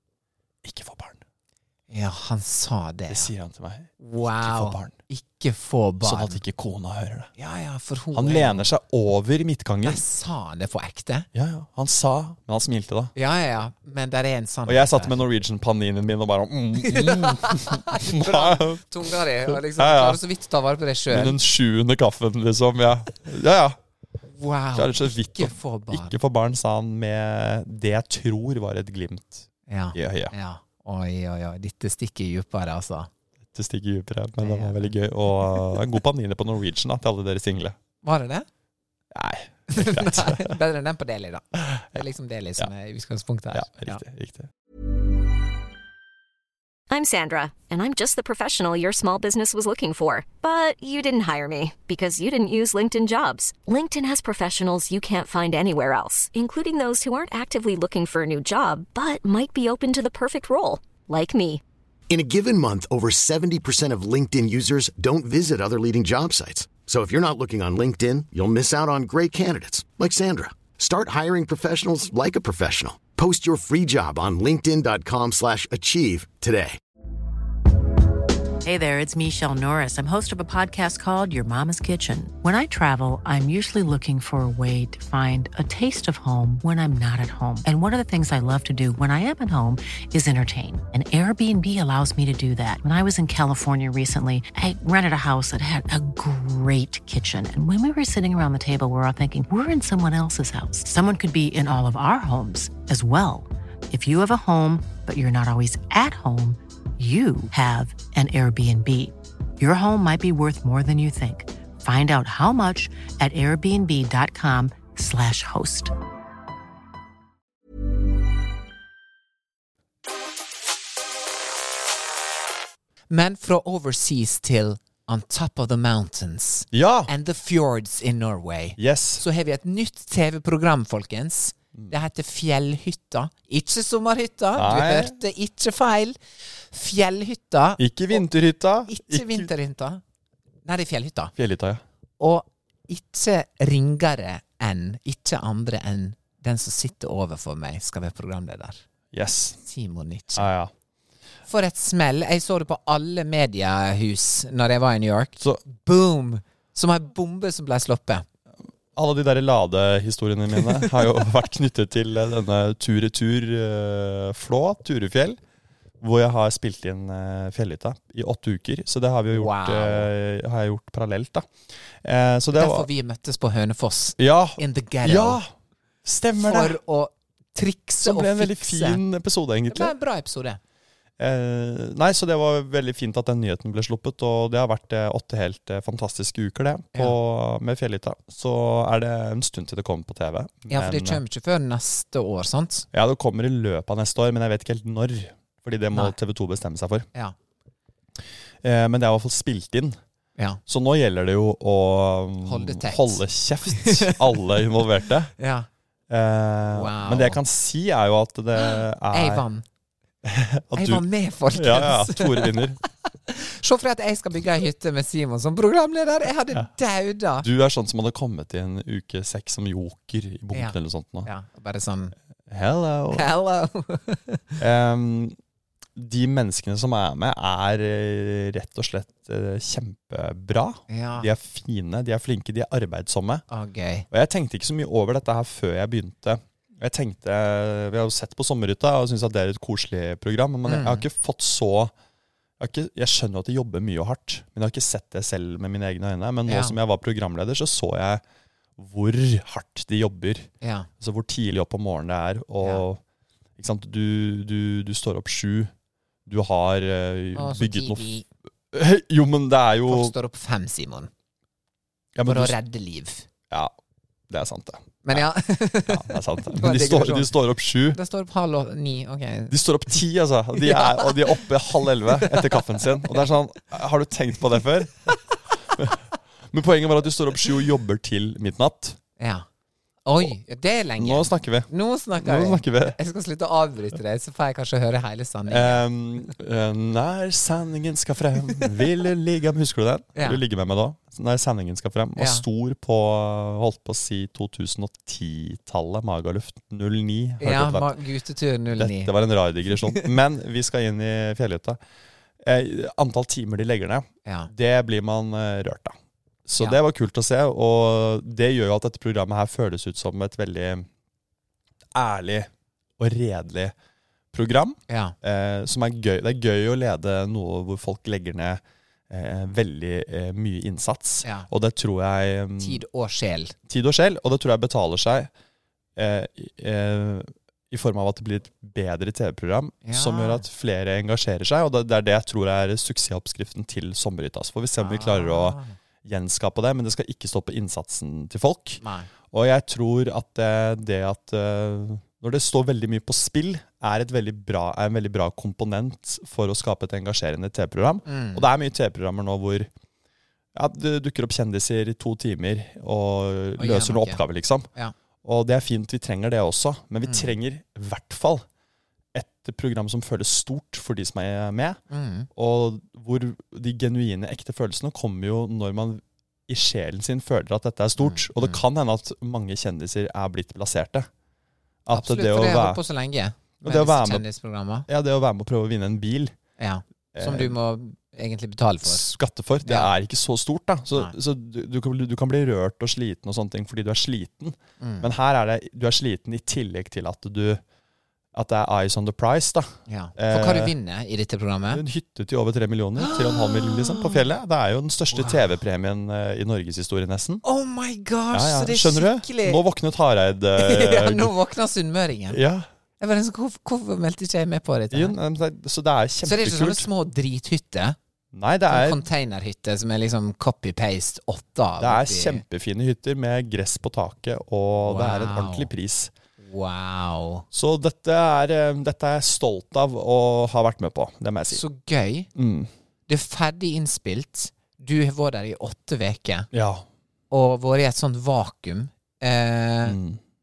Ikke få barn. Ja, han sa det. Det sier han til meg. få Wow. barn. Ikke få Sånn barn. at ikke kona hører det. Ja, ja, for hun Han lener seg over midtgangen. Jeg sa han det på ekte. Ja, ja. Han sa, men han smilte da. Ja, ja, ja. Men der er en sånn- sannhet. Og jeg satt der. med Norwegian-paninen min og bare mm, mm. Nei, tunga di og liksom Ja, ja. klarer så vidt å ta vare på Men deg sjøl. den sjuende kaffen, liksom. Ja, ja. ja. Wow. Så er det så vidt Ikke at- få barn. Ikke for barn, sa han med det jeg tror var et glimt Ja. i øyet. ja. Oi, oi, oi. Dette stikker dypere, altså. Det stikker dypere, men det var veldig gøy. Og en god panine på Norwegian da, til alle dere single. Var det det? Nei, Nei, bedre enn den på Deli, da. Det er liksom Deli som er utgangspunktet her. ja, riktig. riktig. I'm Sandra, and I'm just the professional your small business was looking for. But you didn't hire me because you didn't use LinkedIn jobs. LinkedIn has professionals you can't find anywhere else, including those who aren't actively looking for a new job but might be open to the perfect role, like me. In a given month, over 70% of LinkedIn users don't visit other leading job sites. So if you're not looking on LinkedIn, you'll miss out on great candidates like Sandra. Start hiring professionals like a professional. Post your free job on linkedin.com/achieve slash achieve today. Hey there, it's Michelle Norris. I'm host of a podcast called Your Mama's Kitchen. When I travel, I'm usually looking for a way to find a taste of home when I'm not at home. And one of the things I love to do when I am at home is entertain. And Airbnb allows me to do that. When I was in California recently, I rented a house that had a great kitchen. And when we were sitting around the table, we're all thinking, we're in someone else's house. Someone could be in all of our homes as well. If you have a home, but you're not always at home, you have an Airbnb. Your home might be worth more than you think. Find out how much at airbnb.com/slash host. Men fra overseas til On Top of the Mountains Ja! and the Fjords in Norway, Yes. så har vi et nytt TV-program, folkens. Mm. Det heter Fjellhytta. Ikke Sommerhytta. Du Nei. hørte ikke feil. Fjellhytta. Ikke vinterhytta. Ikke Vinterhytta. Nei, det er Fjellhytta. Fjellhytta, ja. Og ikke ringere enn, ikke andre enn, den som sitter overfor meg, skal være programleder. Yes. Simon Nietzsche. Ja, ja. For et smell. Jeg så det på alle mediehus når jeg var i New York. Så Boom! Som ei bombe som ble sluppet. alle de der ladehistoriene mine har jo vært knyttet til eh, denne tur-retur-flå, Turefjell, hvor jeg har spilt inn eh, Fjellhytta i åtte uker. Så det har, vi jo gjort, Wow. eh, har jeg gjort parallelt, da. Eh, Så det Derfor var vi møttes på Hønefoss. Ja! In the ghetto. ja stemmer det! for å trikse Det og ble en veldig fikse. fin episode, Det ble egentlig. en bra episode. Eh, nei, så det var veldig fint at den nyheten ble sluppet, og det har vært eh, åtte helt eh, fantastiske uker, det, på, med Fjellhytta. Så er det en stund til det kommer på TV. Ja, for det men- eh, kommer ikke før neste år, sant? Ja, det kommer i løpet av neste år, men jeg vet ikke helt når. Fordi det må Nei. TV 2 bestemme seg for. Ja. Eh, men det er i hvert fall spilt inn. Ja. Så nå gjelder det jo å mm, Holde tett. holde kjeft, alle involverte. ja. Eh, Wow. Men det jeg kan si, er jo at det er Jeg vant. at Jeg du- var med, folkens. Ja, ja. Tore vinner. Se for deg at jeg skal bygge ei hytte med Simon som programleder. Jeg hadde dauda. Du er sånn som hadde kommet i en uke seks som joker i bunken Ja. eller noe sånt. Nå. Ja, bare sånn Hello. Hello! Em, de menneskene som er med, er eh, rett og slett eh, kjempebra. Ja. De er fine, de er flinke, de er arbeidsomme. Å, gøy. Og jeg tenkte ikke så mye over dette her før jeg begynte. Jeg tenkte, Vi har jo sett på Sommerhytta og syns at det er et koselig program, men Mm. jeg har ikke fått så jeg, har ikke, jeg skjønner at de jobber mye og hardt, men jeg har ikke sett det selv med mine egne øyne. Men nå Ja. som jeg var programleder, så så jeg hvor hardt de jobber. Ja. Altså hvor tidlig opp om morgenen det er. Og ikke sant? Du, du, du står opp sju. Du har eh, Å, så bygget noe tidlig. f- Jo, men det er jo Folk står opp fem, Simon, ja, men for å du, redde liv. ja, det er sant, det. Men ja, Ja, det er sant. var Men de står, digresjon. de står opp sju. det står opp halv åtte ni. Ok. De står opp ti, altså. Og de er, og de er oppe halv elleve etter kaffen sin. Og det er sånn Har du tenkt på det før? Men poenget var at du står opp sju og jobber til midnatt. Ja. Oi, ja, det er lenge. Nå snakker vi. Nå snakker Nå vi. snakker vi. Jeg skal slutte å avbryte deg, så får jeg kanskje høre hele sannheten. Ehm, eh, når sanningen skal frem Vil ligge Husker du den? Ja. Vil du ligge med meg da? Når sanningen skal frem. Var Ja. stor på holdt på å si 2010-tallet. Magaluft 09. hørte ja, jeg på den. ma- Guttetur 09. Dette var en rar digresjon. Men vi skal inn i fjellhytta. Eh, antall timer de legger ned, Ja. det blir man eh, rørt av. Så Ja. det var kult å se, og det gjør jo at dette programmet her føles ut som et veldig ærlig og redelig program. ja. Eh, som er gøy. Det er gøy å lede noe hvor folk legger ned eh, veldig eh, mye innsats. Ja. Og det tror jeg mm, Tid og sjel. tid og sjel, og det tror jeg betaler seg eh, i- eh, i form av at det blir et bedre TV-program Ja. som gjør at flere engasjerer seg. Og det, det er det jeg tror er suksessoppskriften til Sommerhytta. Så får vi se Ah. om vi klarer å gjenskape det, men det skal ikke stoppe innsatsen til folk. Nei. Og jeg tror at det, det at eh, når det står veldig mye på spill, er, et veldig bra, er en veldig bra komponent for å skape et engasjerende TV-program. Mm, Og det er mye TV-programmer nå hvor ja, det dukker opp kjendiser i to timer og Og løser gjør noen noe. oppgaver, liksom. Ja. Mm. Og det er fint, vi trenger det også. Men vi trenger i hvert fall et program som føles stort for de som er med. Mm. Og hvor de genuine, ekte følelsene kommer jo når man i sjelen sin føler at dette er Mm, stort. Og det kan hende at mange kjendiser er blitt blaserte. At Absolutt, det, å for det har jeg holdt være, på så lenge. Og Med det å disse være med- kjendisprogrammer. ja, det å være med og prøve å vinne en bil, Ja. Som Eh, du må egentlig betale for. skatte for, det Ja. er ikke så stort. da. Så, Nei. så du, du, kan, bli- du kan bli rørt og sliten og sånne ting fordi du er sliten. Mm, Men her er det, du er sliten i tillegg til at du at det er eyes on the price. da. Ja. For hva Eh, du vinner i dette programmet? En hytte til over tre millioner, 3,5 millioner liksom, på fjellet. Det er jo den største TV-premien eh, i norgeshistorien, nesten. Oh my gosh, Ja, ja. så det er Skjønner skikkelig du? Nå våknet Hareid. ja, eh, nå våkner sunnmøringen. ja. Jeg bare, sånn, hvorfor, hvorfor meldte ikke jeg med på dette? Jo, her? nei, men det- Så det er Så det er ikke sånne kjempekult. små drithytter? Nei, det Sånn er, Containerhytter som er liksom copy-paste åtte av? det er oppi- kjempefine hytter med gress på taket, og det er en Wow. ordentlig pris. Wow. Så dette er, eh, dette er jeg stolt av og har vært med på, det må jeg si. Så gøy. Mm. Det er ferdig innspilt. Du har vært der i åtte uker Ja. og vært i et sånt vakuum. Eh, Mm.